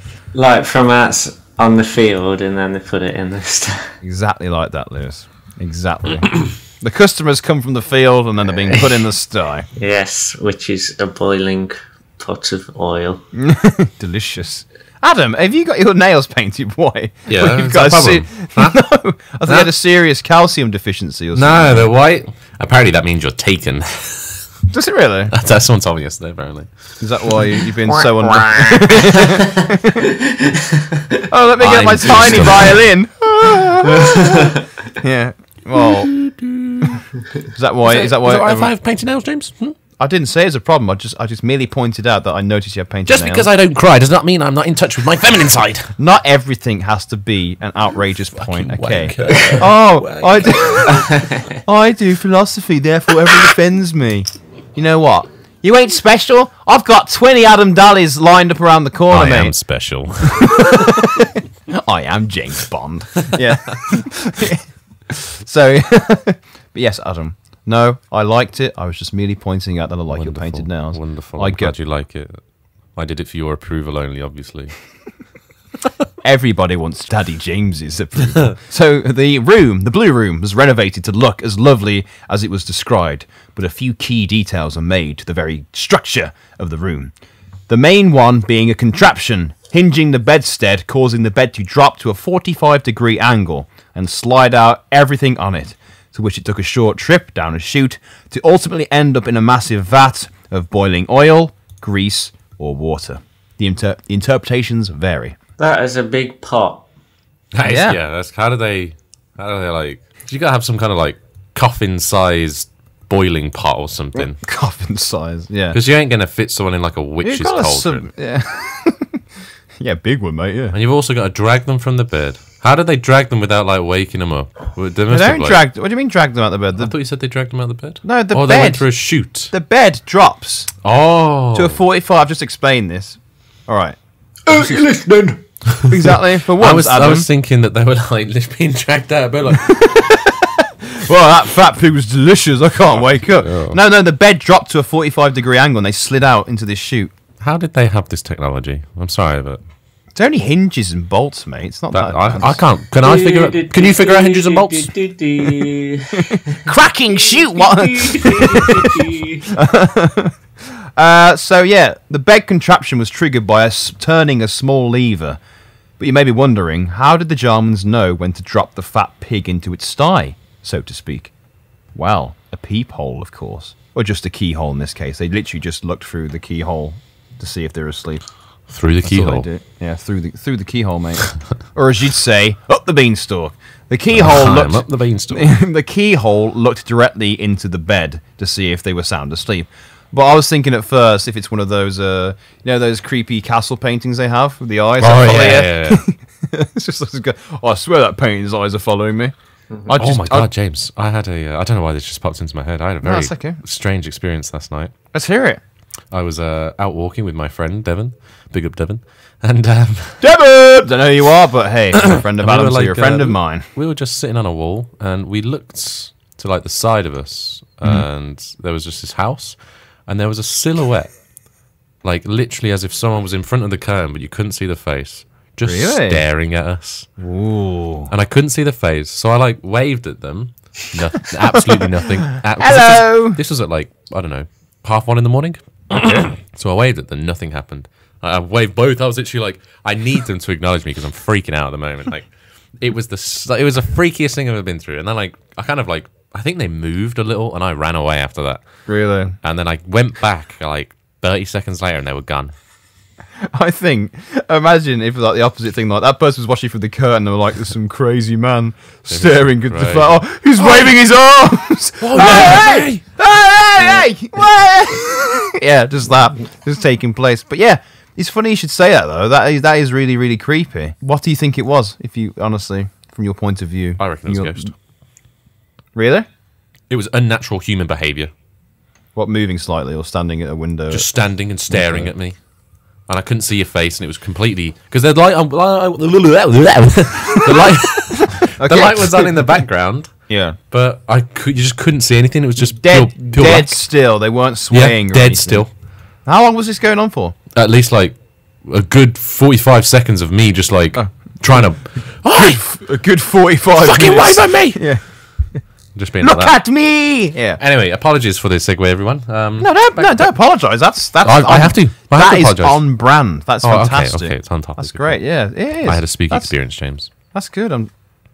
Like from outs on the field, and then they put it in the st- Exactly like that, Lewis. Exactly. the customers come from the field and then they're being put in the sty. Yes, which is a boiling pot of oil. Delicious. Adam, have you got your nails painted white? Yeah, Well, you've got that a a problem? no, I thought you had a serious calcium deficiency or something. no, they're white. Apparently, that means you're taken. Does it really? That's someone told me yesterday. Apparently, Is that why you- you've been so under? oh, let me get I'm my tiny stubborn. violin. yeah. Well, is that why? Is that why? Is it alright if I have painted nails, James? Hmm? I didn't say it's a problem. I just, I just merely pointed out that I noticed you have painted Just nails. because I don't cry does not mean I'm not in touch with my feminine side. Not everything has to be an outrageous point. Okay. wanker. Oh, I do. I do philosophy, therefore everyone offends me. You know what? You ain't special. I've got twenty Adam Dallies lined up around the corner, I am special. I am James Bond. Yeah. so, but yes, Adam. No, I liked it. I was just merely pointing out that I like your painted nails. Wonderful. I I'm glad get you like it. I did it for your approval only, obviously. everybody wants Daddy James's approval. so the room, the blue room, was renovated to look as lovely as it was described, but a few key details are made to the very structure of the room. The main one being a contraption hinging the bedstead, causing the bed to drop to a 45 degree angle and slide out everything on it, to which it took a short trip down a chute to ultimately end up in a massive vat of boiling oil, grease, or water. The, inter- the interpretations vary. That is a big pot. That is- Yeah. yeah. That's how do they? How do they like? You gotta have some kind of like coffin-sized boiling pot or something. Coffin size, yeah. Because you ain't gonna fit someone in like a witch's got a cauldron. sub- yeah. yeah, big one, mate. Yeah. And you've also got to drag them from the bed. How did they drag them without like waking them up? Well, They They must have, don't like- drag. What do you mean drag them out the bed? I The, thought you said they dragged them out of the bed. No, the oh, they went bed. through a chute. the bed drops Oh, to a forty-five. I've just explained this. All right. Uh, you listening? Exactly. For once, I was Adam. I was thinking that they were like just being dragged out of bed. Like, well, that fat pig was delicious. I can't wake up. No, no. The bed dropped to a forty-five degree angle, and they slid out into this chute. how did they have this technology? I'm sorry, but It's only hinges and bolts, mate. It's not that, that. I, I can't. Can I figure? out Can you figure out hinges and bolts? cracking chute. What? Uh, so yeah, the bed contraption was triggered by us turning a small lever. But you may be wondering, how did the Jarmans know when to drop the fat pig into its sty, so to speak? Well, a peephole, of course, or just a keyhole in this case. They literally just looked through the keyhole to see if they're asleep. Through the That's keyhole. Yeah, through the through the keyhole, mate. or as you'd say, up the beanstalk. The keyhole looked up the beanstalk. the keyhole looked directly into the bed to see if they were sound asleep. But I was thinking at first if it's one of those, uh, you know, those creepy castle paintings they have with the eyes. Oh yeah, yeah, yeah. it's just like, this guy, oh, I swear that painting's eyes are following me. I oh just, my I- god, James! I had a. Uh, I don't know why this just popped into my head. I had a very it's okay. strange experience last night. let's hear it. I was uh, out walking with my friend Devon. Big up Devon, and um, Devon! Don't know who you are, but hey, you're a friend of And we Adam's, were so you're a friend uh, of mine. we were just sitting on a wall and we looked to like the side of us Mm-hmm. and there was just this house and there was a silhouette like literally as if someone was in front of the curtain but you couldn't see the face just Really? staring at us Ooh. and I couldn't see the face so I like waved at them no, absolutely nothing At- 'cause Hello. this was, this was at like I don't know half one in the morning so I waved at them nothing happened I I waved both I was literally like I need them to acknowledge me because I'm freaking out at the moment like it was the s- it was the freakiest thing I've ever been through. And then like I kind of like I think they moved a little, and I ran away after that. Really? And then I went back like 30 seconds later, and they were gone. I think, imagine if like the opposite thing, like that person was watching through the curtain, and they were like, "There's some crazy man staring at the Right. flat. Oh, he's oh, waving his arms. Oh, oh, hey, hey, oh, hey, hey, hey. yeah, just that, just taking place. But yeah, it's funny you should say that though. That is that is really really creepy. What do you think it was? If you honestly, from your point of view, I reckon it was a ghost. Really? It was unnatural human behavior, What moving slightly or standing at a window? just standing and staring at me. And I couldn't see your face, and it was completely because um, uh, the light, the light, the light, Okay. the light was on in the background, Yeah. but I could, you just couldn't see anything. It was just Dead, pure, pure dead still. They weren't swaying. or dead anything. still. How long was this going on for? At least like a good forty-five seconds of me just like Oh. trying to A good forty-five. fucking minutes. wave at me. Yeah. Just being Look like that. at me. Yeah. Anyway, apologies for this segue, everyone. Um, No, don't, no, don't apologise. That's that's. I- I have to. I have that to is apologise. on brand. That's Oh, okay, fantastic. okay, it's on topic. That's great. Yeah, it is. I had a speaking that's, experience, James. That's good. I'm